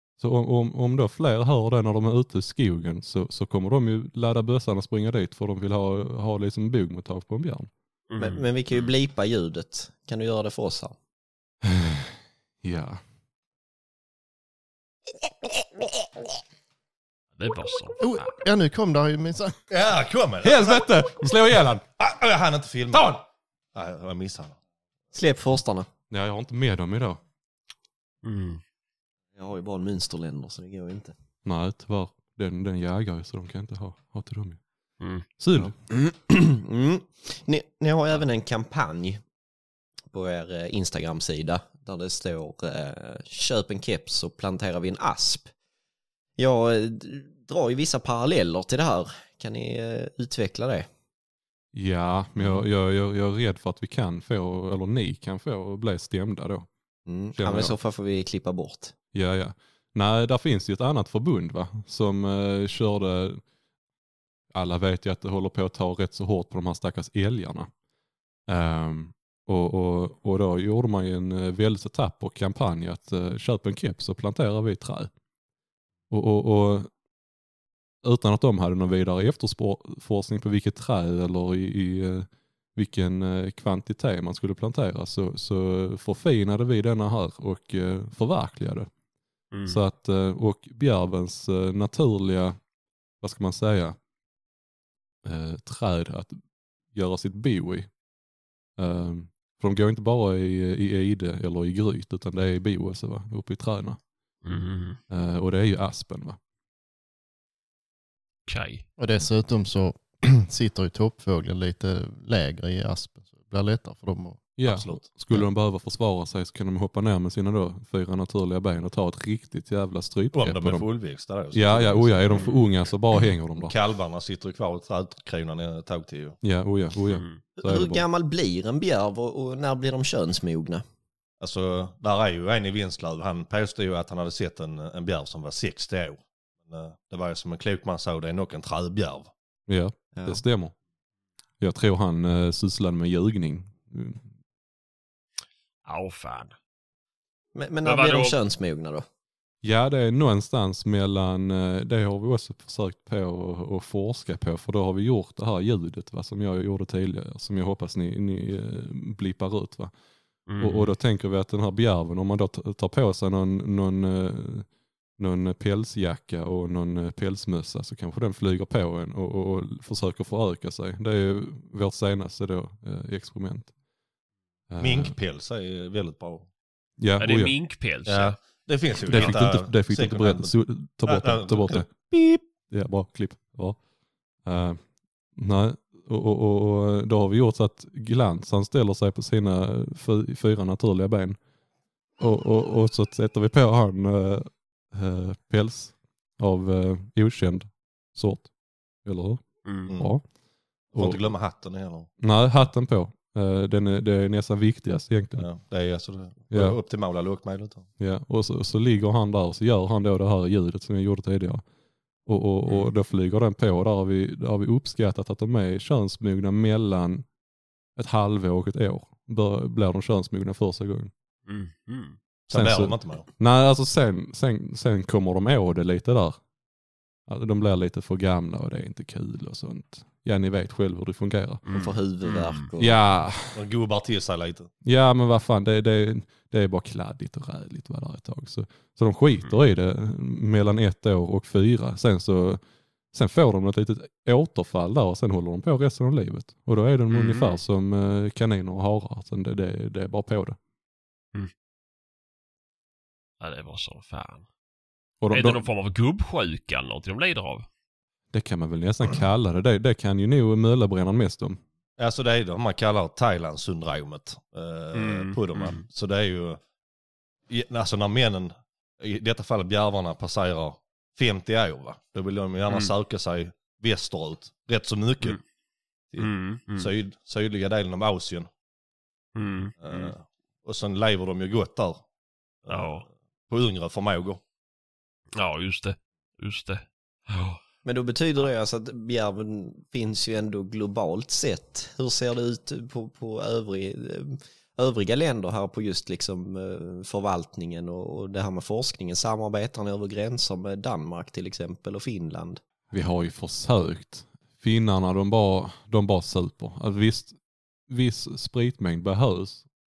Så om, om, om då fler hör det när de är ute i skogen så, så kommer de ju ladda bössan och springa dit för de vill ha, ha liksom bogmottag på en björn. Mm. Men, men vi kan ju blipa ljudet. Kan du göra det för oss här? Ja. Det var så. Oh, ja, nu kom där ju minsann. Ja, kom med det. Helvete! Slå ihjäl han! Ah, jag hann inte filma. Ta Nej, jag missade. Släpp forstarna. Nej, jag har inte med dem idag. Mm. Jag har ju bara en mönsterländer så det går ju inte. Nej, tyvärr. Den, den jagar ju så de kan inte ha, ha till dem. ju. Mm. Synd. Mm. Ni, ni har även en kampanj på er eh, Instagram-sida där det står eh, köp en keps så planterar vi en asp. Jag eh, d- drar ju vissa paralleller till det här. Kan ni eh, utveckla det? Ja, men jag, jag, jag, jag är rädd för att vi kan få, eller ni kan få, bli stämda då. Mm. Känner Ja, men jag. i så fall får vi klippa bort. Ja, ja. Nej, där finns ju ett annat förbund va, som eh, körde, alla vet ju att det håller på att ta rätt så hårt på de här stackars älgarna. Ehm, och, och, och då gjorde man ju en eh, väldigt så tapper kampanj att eh, köp en keps så planterar vi trä. Och, och, och utan att de hade någon vidare efterforskning på vilket trä eller i, i eh, vilken eh, kvantitet man skulle plantera så, så förfinade vi denna här och eh, förverkligade. Mm. Så att, eh, och bjärvens eh, naturliga, vad ska man säga, eh, träd att göra sitt bo i. Eh, för de går inte bara i, i ide eller i gryt utan det är i bo också, va? uppe i träden. Mm. Eh, och det är ju aspen. Va? Okej. Och dessutom så sitter ju toppfågeln lite lägre i aspen. Så det blir lättare för dem att... Ja, Absolut. Skulle de behöva försvara sig så kan de hoppa ner med sina då fyra naturliga ben och ta ett riktigt jävla Om strypgrepp de på är dem. fullväxta då. så- Ja, ja, oja, är de för unga så bara hänger de där. Kalvarna sitter ju kvar i trädkronan ett tag till ju. Ja, oja, oja. Mm. Så är det Hur bara. gammal blir en bjärv och, och när blir de könsmogna? Alltså, där är ju en i Vinslöv, han påstod ju att han hade sett en, en björn som var 60 år. Men, eh, det var ju som en klok man sa, det är nog en träbjärv. Ja, Ja. det stämmer. Jag tror han uh, sysslade med ljugning. Mm. Åh fan. Men, Men men när blir de vadå? könsmogna då? Ja, det är någonstans mellan, eh, det har vi också försökt på att- att forska på, för då har vi gjort det här ljudet va, som jag gjorde tidigare, som jag hoppas ni, ni eh, blippar ut. Va? Mm. Och, och då tänker vi att den här bjärven, om man då t- tar på sig någon, någon, eh, någon pälsjacka och någon eh, pälsmössa så kanske den flyger på en och, och, och försöker föröka sig. Det är ju vårt senaste då, eh, experiment. Eh, Minkpäls är ju väldigt bra. Ja, ja, och det är ja. minkpäls. Ja, det finns ju. Det fick du inte, det fick du inte berätta. Så, ta bort Nej, det. nej, Ta bort det. Beep. Ja, bra. Klipp. Bra. Eh, nej, och, och, och, och då har vi gjort så att glansen ställer sig på sina fy, fyra naturliga ben. Och, och, och så sätter vi på han eh, eh, päls av eh, okänd sort. Eller hur? Mm. Ja. Får Och, inte glömma hatten heller. nej, hatten på. Eh, den är, det är nästan viktigast egentligen. Ja, det är alltså det. Ja. upp till Maula lockmejlet. då. Ja, och så, så ligger han där och så gör han då det här ljudet som jag gjorde tidigare. Och, och, och då flyger den på och där har, vi, där har vi uppskattat att de är könsmogna mellan ett halvår och ett år. Bör, blir de könsmogna första gången. Mm. Mm. Sen Sen blir så- de inte mer. Nej, alltså sen, sen, sen kommer de å det lite där. Alltså, De blir lite för gamla och det är inte kul och sånt. Ja, ni vet själv hur det fungerar. Mm. De får huvudvärk och... Mm. Ja, De gubbar till sig lite. Ja men vad fan, det, det, det är bara kladdigt och räligt vad där ett tag. Så, så de skiter Mm. i det mellan ett år och fyra. Sen, så, sen får de ett litet återfall där och sen håller de på resten av livet. Och då är de Mm. ungefär som eh, kaniner och harar. Sen det, det, det är bara på det. Ja, det var så fan. Och är de, det de, någon form av gubbsjuka eller något de lider av? det kan man väl nästan kalla det. Det, det kan ju nog möllebrännaren mest om. Alltså det är det man kallar Thailand-syndromet eh, Mm, på dem. va? mm. Så det är ju, i- alltså när männen, i detta fall bjärvarna, passerar 50 år, va? då vill de gärna Mm. söka sig västerut rätt så mycket. Mm. Mm. Mm. Syd, sydliga delen av Asien. Mm. Eh, Mm. Och sen lever de ju gott där. eh, Ja. På yngre förmågor. Ja, just det. Just det. Ja. Men då betyder det alltså att bjärven finns ju ändå globalt sett. Hur ser det ut på, på övrig, eh, övriga länder här på just liksom eh, förvaltningen och och det här med forskningen? Samarbetar ni över gränser med Danmark till exempel och Finland? Vi har ju försökt. Finnarna de bara, de bara super. Alltså visst, viss spritmängd behövs